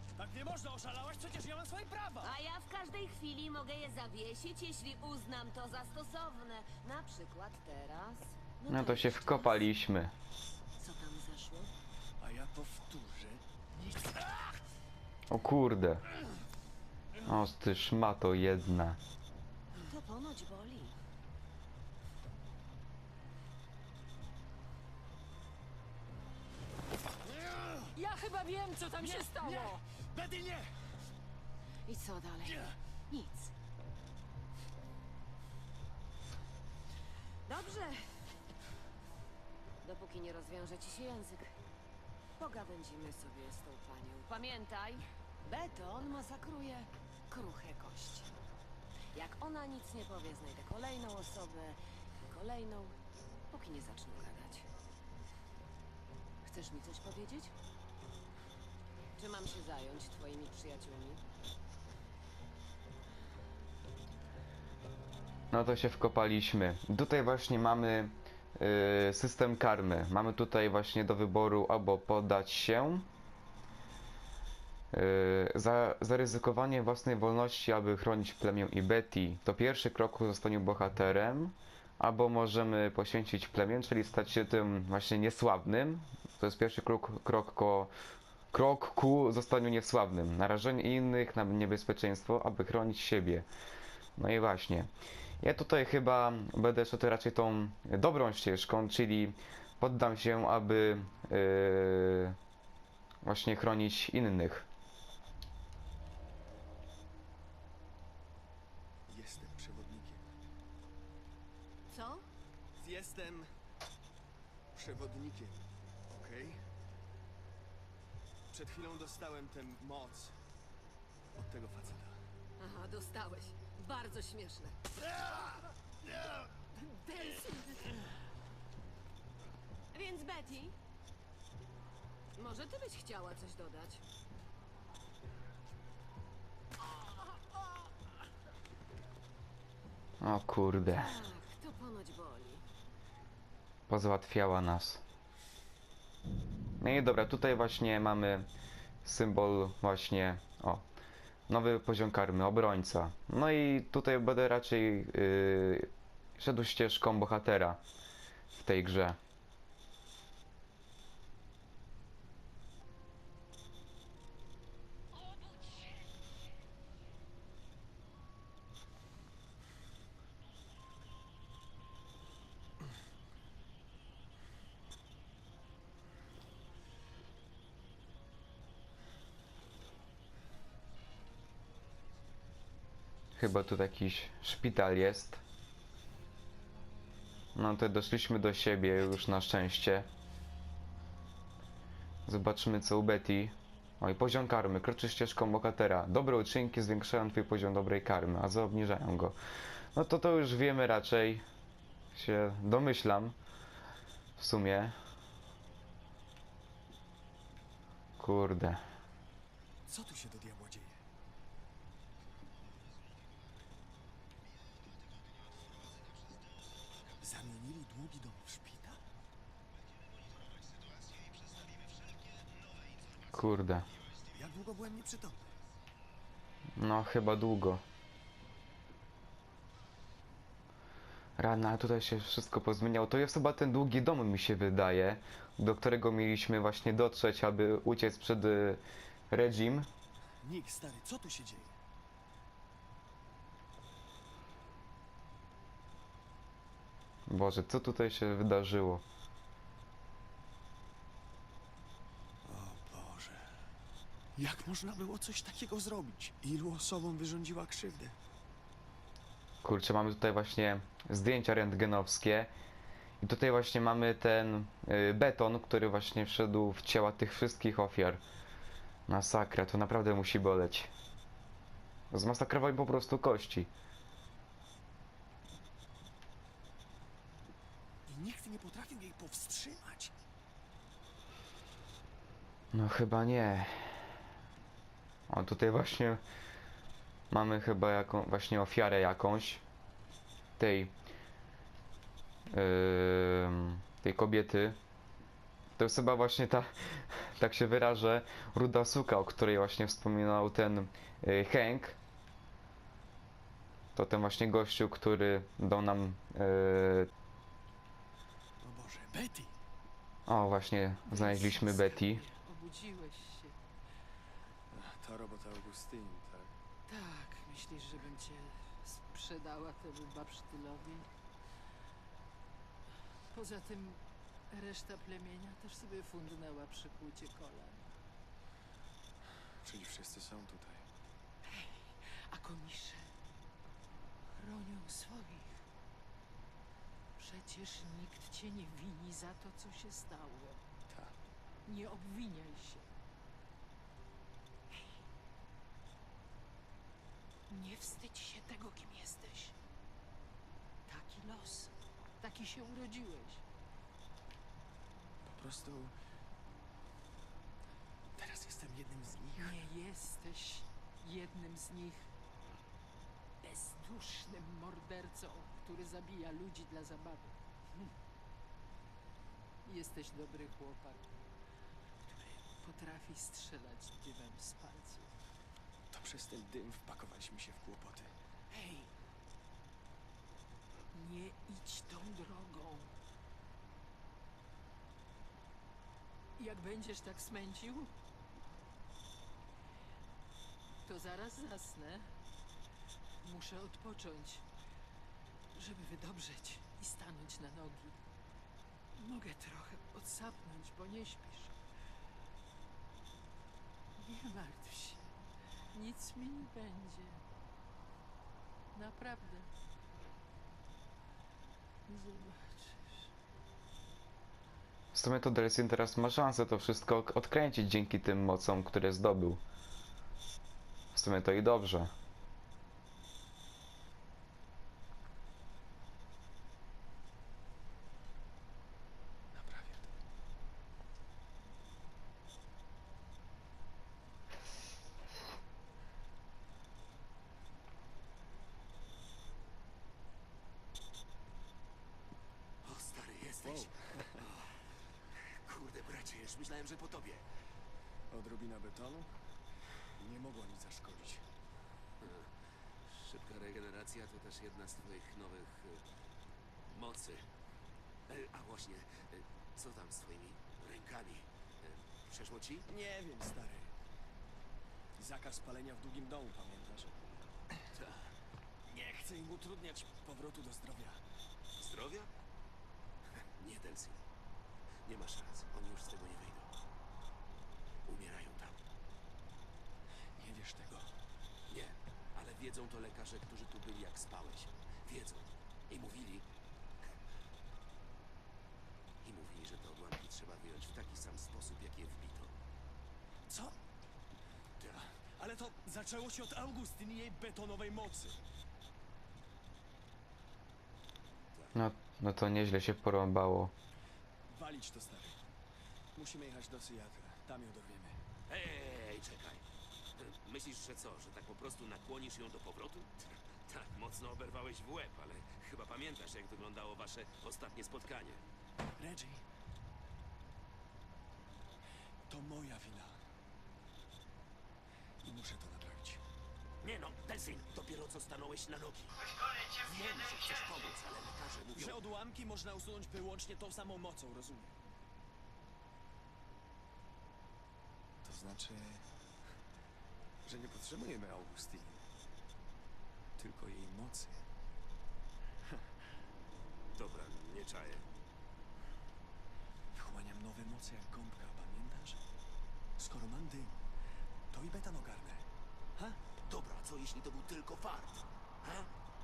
Tak nie można, oszalałaś? Przecież ja mam swoje prawa! A ja w każdej chwili mogę je zawiesić, jeśli uznam to za stosowne. Na przykład teraz. No to się wkopaliśmy. Co tam zaszło? A ja powtórzę. Nic. O kurde. O, ty szmato jedna. To ponoć boli. Ja chyba wiem, co tam się stało. Nie! Betty, nie! I co dalej? Nic. Dobrze. Dopóki nie rozwiąże ci się język. Pogawędzimy sobie z tą panią. Pamiętaj, beton masakruje kruche kości. Jak ona nic nie powie, znajdę kolejną osobę, kolejną, póki nie zaczną gadać. Chcesz mi coś powiedzieć? Czy mam się zająć twoimi przyjaciółmi? No to się wkopaliśmy. Tutaj właśnie mamy y, system karmy. Mamy tutaj właśnie do wyboru albo poddać się, Yy, za, zaryzykowanie własnej wolności, aby chronić plemię i Betty, to pierwszy krok ku zostaniu bohaterem, albo możemy poświęcić plemię, czyli stać się tym właśnie niesławnym. To jest pierwszy krok, krok, ko, krok ku zostaniu niesławnym. Narażenie innych na niebezpieczeństwo, aby chronić siebie. No i właśnie. Ja tutaj chyba będę szedł raczej tą dobrą ścieżką, czyli poddam się, aby yy, właśnie chronić innych. Jestem przewodnikiem. Co? Jestem przewodnikiem, okej? Przed chwilą dostałem tę moc od tego faceta. Aha, dostałeś. Bardzo śmieszne. Więc Betty, może ty byś chciała coś dodać? O kurde, Ach, to ponoć boli. pozałatwiała nas. No i dobra, tutaj właśnie mamy symbol właśnie, o, nowy poziom karmy, obrońca. No i tutaj będę raczej yy, szedł ścieżką bohatera w tej grze. Chyba tu jakiś szpital jest. No to doszliśmy do siebie już na szczęście. Zobaczymy co u Betty. Oj, poziom karmy. Kroczy ścieżką bohatera. Dobre uczynki zwiększają twój poziom dobrej karmy, a złe obniżają go. No to to już wiemy raczej. Się domyślam. W sumie. Kurde. Co tu się do diabła dzieje? Zamienili długi dom w szpital? Kurde. Jak długo byłem nieprzytomny? No, chyba długo. Rana, tutaj się wszystko pozmieniało. To jest chyba ten długi dom, mi się wydaje, do którego mieliśmy właśnie dotrzeć, aby uciec przed y. Nick, stary, co tu się dzieje? Boże, co tutaj się wydarzyło? O Boże. Jak można było coś takiego zrobić? Ilu osobom wyrządziła krzywdę? Kurczę, mamy tutaj właśnie zdjęcia rentgenowskie. I tutaj właśnie mamy ten y, beton, który właśnie wszedł w ciała tych wszystkich ofiar. Masakra, to naprawdę musi boleć. Zmasakrowali po prostu kości. I nikt nie potrafił jej powstrzymać. No chyba nie. O, tutaj właśnie mamy chyba jaką, właśnie ofiarę jakąś tej ym, tej kobiety. To jest chyba właśnie ta, tak się wyrażę, ruda suka, o której właśnie wspominał ten y, Hank. To ten właśnie gościu, który dał nam y, O Boże, Betty! o właśnie znaleźliśmy Betty. Obudziłeś się. To robota Augustyn, tak? Tak, myślisz, żebym cię sprzedała temu babsztylowi? Poza tym reszta plemienia też sobie fundnęła przykłucie kolan. Czyli wszyscy są tutaj. A komisze chronią swoich. Przecież nikt cię nie wini za to, co się stało. Tak. Nie obwiniaj się. Nie wstydź się tego, kim jesteś. Taki los. Taki się urodziłeś. Po prostu... Teraz jestem jednym z nich. Nie jesteś jednym z nich. Bezdusznym mordercą, który zabija ludzi dla zabawy. Hm. Jesteś dobry chłopak, który potrafi strzelać dymem z palców. Przez ten dym wpakowaliśmy się w kłopoty. Hej! Nie idź tą drogą. Jak będziesz tak smęcił, to zaraz zasnę. Muszę odpocząć, żeby wydobrzeć i stanąć na nogi. Mogę trochę odsapnąć, bo nie śpisz. Nie martw się. Nic mi nie będzie. Naprawdę. Zobaczysz. W sumie to Delsin teraz ma szansę to wszystko odkręcić dzięki tym mocom, które zdobył. W sumie to i dobrze. Naprawię to. O, stary, jesteś. O, kurde, bracie, już myślałem, że po tobie. Odrobina betonu? Nie mogła nic zaszkodzić. Szybka regeneracja to też jedna z twoich nowych e, mocy. E, a właśnie, e, co tam z twoimi rękami? E, przeszło ci? Nie wiem, stary. Zakaz palenia w długim domu, pamiętasz? Tak. Nie chcę im utrudniać powrotu do zdrowia. Zdrowia? Nie, Delsin. Nie masz szans. Oni już z tego nie wyjdą. Umierają tam. Nie wiesz tego. Nie, ale wiedzą to lekarze, którzy tu byli jak spałeś. Wiedzą. I mówili... I mówili, że te odłamki trzeba wyjąć w taki sam sposób, jak je wbito. Co? Ta, ale to zaczęło się od Augustyn i jej betonowej mocy. No, no to nieźle się porąbało. Walić to, stary. Musimy jechać do Seattle. Tam ją dorwiemy. Ej, czekaj. Myślisz, że co, że tak po prostu nakłonisz ją do powrotu? Tak, mocno oberwałeś w łeb, ale chyba pamiętasz, jak wyglądało wasze ostatnie spotkanie. Reggie. To moja wina. I muszę to naprawić. Nie no, Delsin, dopiero co stanąłeś na nogi. Wiem, że chcesz pomóc, ale lekarze mówią... Że odłamki można usunąć wyłącznie tą samą mocą, rozumiem. To znaczy, że nie potrzebujemy Augustiny. Tylko jej mocy. Dobra, nie czaję. Wchłaniam nowe moce jak gąbka, pamiętasz? Skoro mam dym, to i betan ogarnę. Ha? Dobra, co jeśli to był tylko fart? Ha?